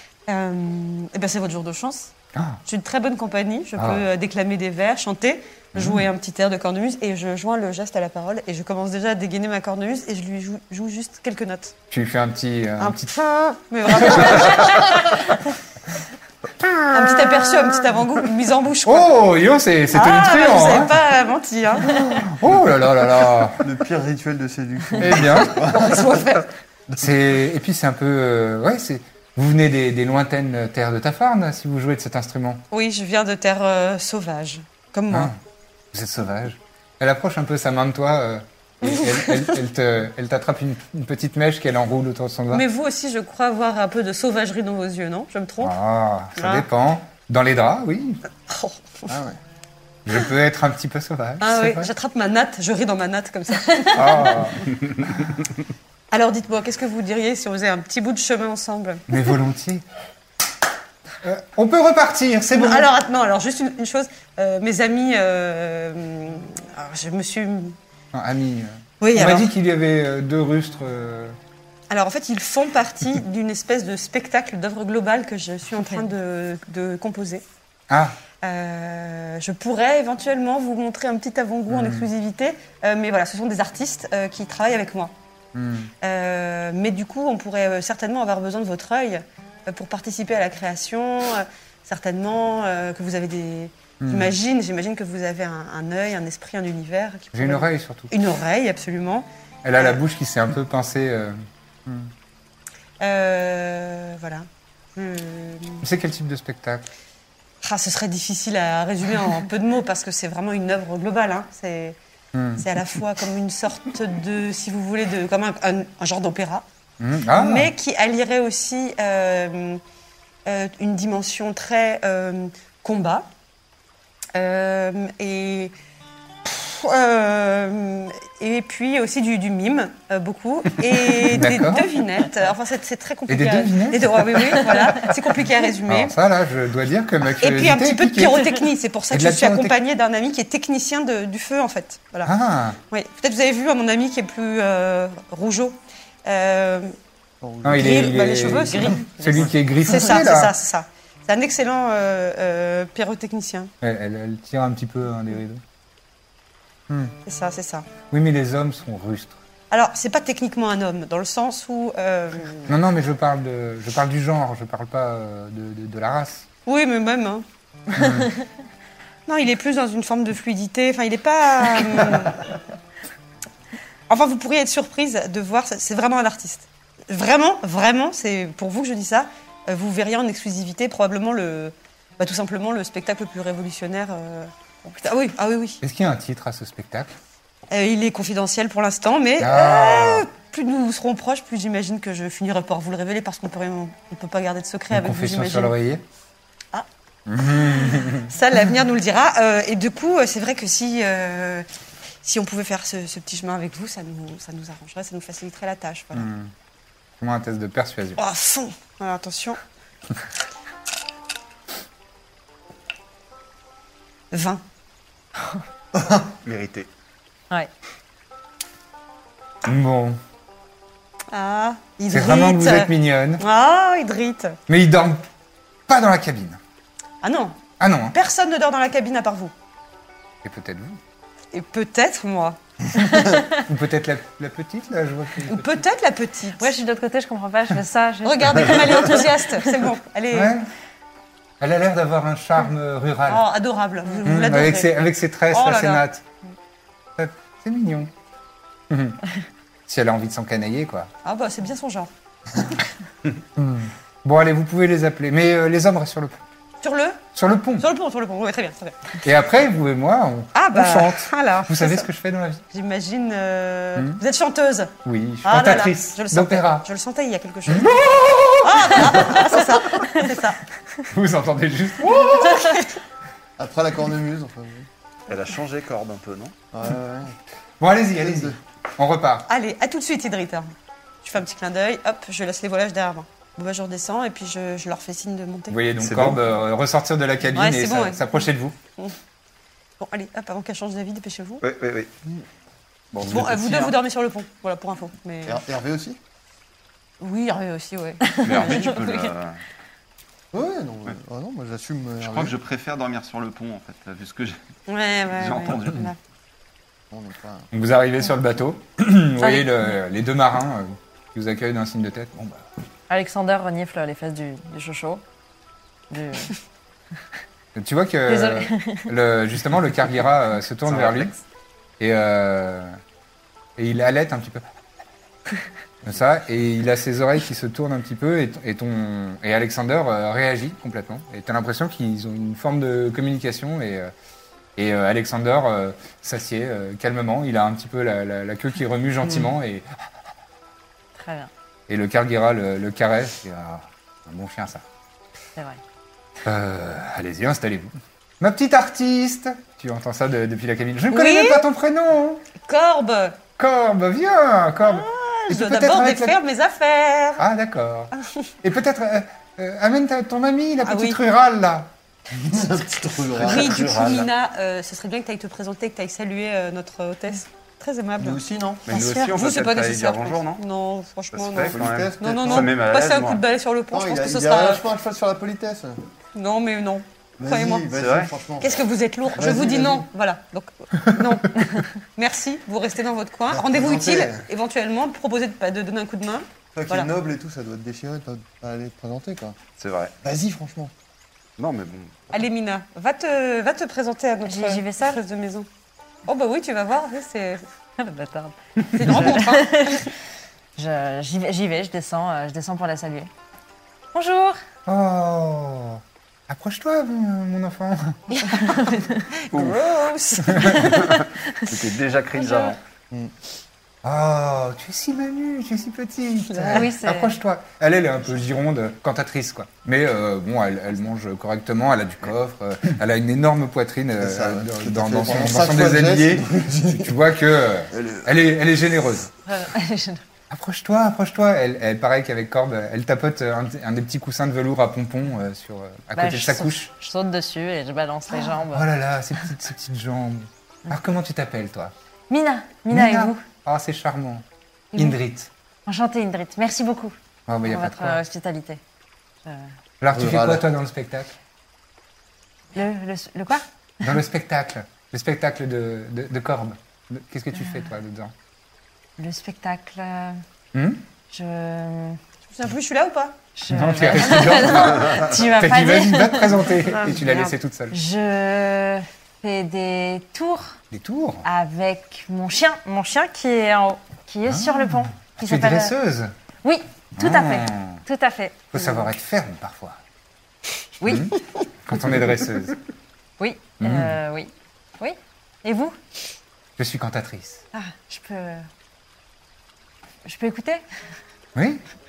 Euh, eh bien, c'est votre jour de chance. Ah, Je suis de très bonne compagnie. Je Ah. Mmh. peux euh, déclamer des vers, chanter, jouer un petit air de cornemuse et je joins le geste à la parole et je commence déjà à dégainer ma cornemuse et je lui joue, joue juste quelques notes. tu lui fais un petit, euh, un Un petit petit. Mais vraiment. Un petit aperçu, un petit avant-goût, une mise en bouche. Quoi. Oh, Yo, c'est c'était ah, nutriant. bah, vous hein. avez pas menti, hein. Oh là là là là. Le pire rituel de séduction. Eh bien, Je vois faire. c'est et puis c'est un peu euh, ouais, c'est vous venez des, des lointaines terres de Tafarn si vous jouez de cet instrument. Oui, je viens de terre euh, sauvage, comme moi. Ah, vous êtes sauvage. Elle approche un peu sa main de toi. euh, et elle elle- elle te- elle t'attrape une, une petite mèche qu'elle enroule autour de son doigt. Mais vous aussi, je crois avoir un peu de sauvagerie dans vos yeux, non Je me trompe Ah, ça Ah. dépend. Dans les draps, oui. Oh. Ah ouais. Je peux être un petit peu sauvage. Ah c'est oui, vrai. j'attrape ma natte, je ris dans ma natte comme ça. Ah, Alors dites-moi, qu'est-ce que vous diriez si on faisait un petit bout de chemin ensemble mais volontiers. Euh, on peut repartir, c'est bon. Alors att- non, alors juste une, une chose, euh, mes amis, euh, hum, alors, je me suis... Non, ami, euh, Oui, on m'a alors. dit qu'il y avait euh, deux rustres. euh, Alors en fait, ils font partie d'une espèce de spectacle d'œuvre globale que je suis en train de, de composer. Ah, Euh, je pourrais éventuellement vous montrer un petit avant-goût Hmm. en exclusivité, euh, mais voilà, ce sont des artistes euh, qui travaillent avec moi. hmm. Euh, mais du coup, on pourrait euh, certainement avoir besoin de votre œil euh, pour participer à la création. euh, certainement euh, que vous avez des. Hmm. J'imagine, j'imagine que vous avez un, un œil, un esprit, un univers. qui j'ai une pourrait- oreille surtout. Une oreille, absolument. Elle a la bouche qui s'est un peu pincée. euh. Euh, voilà. Euh, C'est quel type de spectacle ah, ce serait difficile à résumer en peu de mots parce que c'est vraiment une œuvre globale. hein. C'est Hmm. c'est à la fois comme une sorte de, si vous voulez, de, comme un, un- un genre d'opéra. Hmm, Ah, mais qui allierait aussi euh, euh, une dimension très euh, combat Euh, et pff, euh, et puis aussi du, du mime euh, beaucoup et des D'accord. devinettes enfin c'est c'est très compliqué des à- devinettes Ah. et de- ouais, oui, oui, voilà c'est compliqué à résumer Alors ça, là, je dois dire que ma et curiosité puis un petit est peu de piquée. pyrotechnie c'est pour ça Et que de je la suis pyrotechnie. accompagnée d'un ami qui est technicien de- du feu en fait voilà Ah, oui. peut-être vous avez vu à mon ami qui est plus euh, rougeau Euh, Ah, il est, Gris, il bah, est- les cheveux, c'est gris. Celui qui est gris C'est foncé, ça, c'est là. ça, c'est ça. C'est un excellent euh, euh, pyrotechnicien. Elle, elle- elle tire un petit peu un des rideaux. C'est ça, c'est ça. Oui, mais les hommes sont rustres. Alors, c'est pas techniquement un homme, dans le sens où. euh, Non, non, mais je parle, de, je parle du genre, je parle pas euh, de, de- de la race. Oui, mais même. hein. non, il est plus dans une forme de fluidité. Enfin, il est pas. euh, Enfin, vous pourriez être surprise de voir. ça- C'est vraiment un artiste. Vraiment, vraiment, c'est pour vous que je dis ça. euh, Vous verriez en exclusivité probablement le. bah, tout simplement le spectacle le plus révolutionnaire. euh. Ah oui, ah oui, oui. Est-ce qu'il y a un titre à ce spectacle Euh, il est confidentiel pour l'instant, mais Ah. euh, plus nous serons proches, plus j'imagine que je finirai par vous le révéler parce qu'on peut rien- on peut pas garder de secret Une avec vous, confession sur ah, bah, j'imagine. l'oreiller Ça, l'avenir nous le dira. Euh, et du coup, euh, c'est vrai que si euh, si on pouvait faire ce, ce petit chemin avec vous, ça nous ça nous arrangerait, ça nous faciliterait la tâche. Voilà. Mm. Comment un test de persuasion Oh, à fond. Alors, attention. 20. Vérité. Ouais. Bon, Ah, il c'est vraiment que vous êtes drite. mignonne. Ah, il drite. Mais ils dorment pas dans la cabine. Ah non, Ah non, hein. personne ne dort dans la cabine à part vous. et peut-être vous. Et peut-être moi. Ou peut-être la, la petite, là, je vois que... Ou peut-être la petite. Ouais, je suis de l'autre côté, je comprends pas, je fais ça. je- Regardez comme elle est enthousiaste. C'est bon. Elle est Ouais. Elle a l'air d'avoir un charme euh, rural. oh, adorable. Vous, vous Mmh, l'adorez. avec, ses, avec ses tresses, Oh là, là ses là. nattes. Euh, C'est mignon. Mhm. si elle a envie de s'encanailler, quoi. Ah bah c'est bien son genre. Bon, allez, vous pouvez les appeler. Mais euh, les hommes restent sur le, pont- Sur le sur le pont. Sur le pont, sur le pont. Oui, très bien, très bien. Et après, vous et moi, on, Ah on bah chante. Alors, Vous savez ce que je fais dans la vie J'imagine. euh, Hmm. Vous êtes chanteuse. Oui, je suis Ah là là, cantatrice je le sentais. d'opéra. Je le sentais, il y a quelque chose. Ah, voilà. Ah, c'est ça, c'est ça. Vous entendez juste Après la cornemuse, enfin. oui. Elle a changé corde un peu, non Ouais, ouais, ouais. Bon, allez-y, allez-y. On repart. Allez, à tout de suite, Idrit. Je fais un petit clin d'œil. Hop, je laisse les voilages derrière moi. Bon bah je redescends et puis je, je leur fais signe de monter. Vous voyez donc C'est Corbe bon. euh, ressortir de la cabine Ouais, et c'est bon, s'a- ouais. s'approcher de vous. Bon, allez, hop, avant qu'elle change d'avis, dépêchez-vous. Oui, oui, oui. Bon, euh, vous aussi, deux, hein. vous dormez sur le pont. Voilà, pour info. Mais... Her- Hervé aussi Oui, Hervé aussi, ouais. Mais Hervé, tu peux le- Ouais, non, euh, ah non, moi j'assume. euh, Je Hervé. crois que je préfère dormir sur le pont, en fait, vu ce que j'ai. Ouais, ouais. J'ai ouais. entendu. Voilà. On est pas- Donc, vous arrivez sur le bateau. vous voyez le- les deux marins euh, qui vous accueillent d'un signe de tête. Bon, bah, Alexander renifle les fesses du, du chocho. de- Tu vois que euh, Désolée. le, justement le Cargira euh, se tourne C'est un vers lui réflexe. et, euh, et il halète un petit peu. Comme ça, et il a ses oreilles qui se tournent un petit peu et, et ton, et Alexander euh, réagit complètement. Et t'as l'impression qu'ils ont une forme de communication et, euh, et euh, Alexander euh, s'assied euh, calmement. Il a un petit peu la, la- la queue qui remue gentiment et, Très bien, et le Cargira le, le caresse. Et, ah, un bon chien ça. c'est vrai. Euh, allez-y, installez-vous. Ma petite artiste Tu entends ça de- depuis la cabine. Je ne connais Oui même pas ton prénom Corbe, Corbe, viens Corbe Et Ah, je dois peut-être d'abord avec la- défaire mes affaires. Ah, d'accord. Et peut-être... euh, euh, amène ta- ton amie, la Ah petite oui. rurale, là C'est un petit rural. oui, du coup, Rural. Mina, euh, ce serait bien que tu ailles te présenter, que tu ailles saluer euh, notre hôtesse. Très aimable. Nous aussi, non Mais nous Bien aussi, sûr. on Vous, peut Ah, c'est pas peut-être pas lui dire nécessaire. je bonjour, non pense. Non, Ça franchement, se non. fait quand même. Non, non, Ça me met non. mal à Passer l'aise, un coup moi. de balai sur le pont, Non, je il pense a, ah, que ce il a sera. vachement un cheval sur la politesse. Non, mais non. Vas-y, Croyez-moi. C'est vrai vas-y, franchement. Qu'est-ce que vous êtes lourd Je Vas-y, vous dis vas-y. non. Voilà. Donc, euh, non. Merci. Vous restez dans votre coin. Ah, Rendez-vous présentez. utile, éventuellement. Proposer de, de donner un coup de main. Toi qui Voilà. es noble et tout, ça doit te déchirer de pas- pas aller te présenter, quoi. C'est vrai. Vas-y, franchement. Non, mais bon. Allez, Mina, va te, va te présenter à notre J'y- j'y vais seule maîtresse de maison. Oh, bah oui, tu vas voir. oui, C'est Ah, le bâtard. c'est une rencontre. hein. Je- J'y vais, j'y vais, je descends, euh, je descends pour la saluer. Bonjour Oh Approche-toi, mon mon enfant Gross. C'était déjà cringe avant. Oh, tu es si manu, tu es si petite Ah Oui, c'est- Approche-toi Elle, elle est un peu gironde, cantatrice, quoi. Mais euh, bon, elle, elle mange correctement, elle a du coffre, euh, elle a une énorme poitrine euh, C'est ça, ouais. Tout à dans, dans- fait. dans son, dans Pendant cinq son fois de désailier. geste. tu vois que... euh, Elle est- Elle est, elle est généreuse. Euh, Je- Approche-toi, approche-toi. Elle, elle, pareil qu'avec Corbe, elle tapote un, un des petits coussins de velours à pompons euh, sur, euh, à bah, côté de je sa saute- couche. Je saute dessus et je balance les jambes. Oh là là, ces petites, ces petites jambes. Alors comment tu t'appelles toi Mina, Mina, et vous Ah, c'est charmant. Et vous Indrit. Enchantée Indrit, merci beaucoup Oh, bah, y a pour pas de votre quoi. euh, hospitalité. Alors tu fais Rural. quoi toi dans le spectacle Le, le, le quoi Dans le spectacle, le spectacle de, de, de Corbe. Le- Qu'est-ce que tu fais toi dedans Le spectacle. euh, Hmm Je Je. me souviens plus, je suis là ou pas Euh, je- Non, t'es resté dedans. tu m'as T'as pas dit vas-y, dit. va te présenter. Et tu l'as merde. laissée toute seule. Je fais des tours Des tours. avec mon chien, mon chien qui est en haut, qui est sur le pont. Qui Ah. tu es s'appelle- euh, dresseuse. Oui, tout à Ah. fait, tout à fait. Faut savoir être ferme parfois. Oui, Quand on est dresseuse. oui, euh, oui, oui. Et vous Je suis cantatrice. Ah, je peux. Je peux écouter Oui,